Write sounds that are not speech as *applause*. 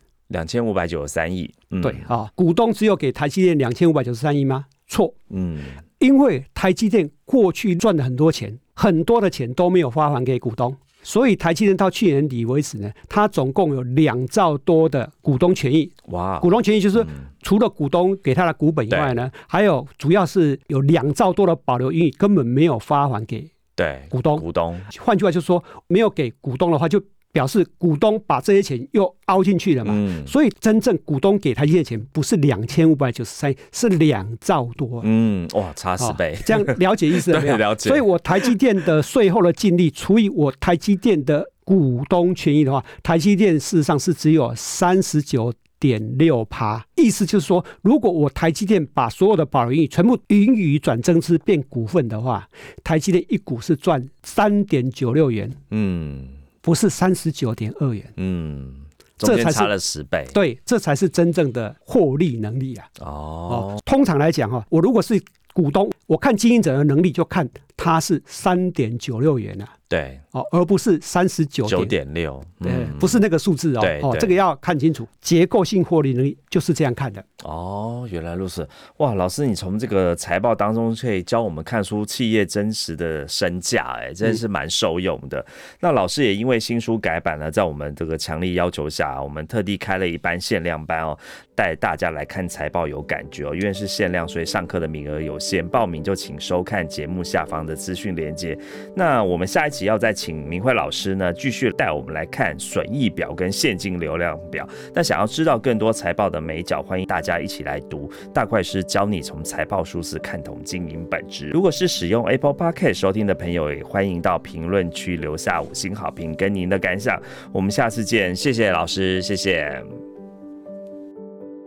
两千五百九十三亿，嗯对，啊、股东只有给台积电两千五百九十三亿吗？错，嗯，因为台积电过去赚了很多钱，很多的钱都没有发还给股东，所以台积电到去年底为止呢，它总共有两兆多的股东权益。哇，股东权益就是嗯除了股东给他的股本以外呢，还有主要是有两兆多的保留盈余根本没有发还给对，股东。股东，换句话就是说，没有给股东的话，就表示股东把这些钱又凹进去了嘛。嗯所以真正股东给台积电的钱不是两千五百九十三，是两兆多。嗯，哇，差四倍，哦这样了解意思 *laughs* 了没有？对了解所以我台积电的税后的净利除以我台积电的股东权益的话，台积电事实上是只有三十九。点六趴，意思就是说，如果我台积电把所有的保留盈余全部盈余转增资变股份的话，台积电一股是赚三点九六元，嗯不是三十九点二元。嗯，这中间才是差了十倍，对，这才是真正的获利能力啊！哦哦，，通常来讲哈，我如果是股东，我看经营者的能力就看他是三点九六元啊，对，哦，而不是三十九九点，点六，嗯对，不是那个数字哦对，哦，对这个要看清楚。结构性获利能力就是这样看的。哦，原来如此！哇，老师，你从这个财报当中可以教我们看出企业真实的身价，哎，真的是蛮受用的。那老师也因为新书改版呢，在我们这个强力要求下，我们特地开了一班限量班哦，带大家来看财报有感觉哦。因为是限量，所以上课的名额有限，报名就请收看节目下方的资讯连接。那我们下一期要再请明慧老师呢，继续带我们来看损益表跟现金流量表。那想要知道更多财报的美角，欢迎大家一起来读《大怪师教你从财报数字看懂经营本质》。如果是使用 Apple Podcast 收听的朋友，也欢迎到评论区留下五星好评跟您的感想。我们下次见，谢谢老师，谢谢。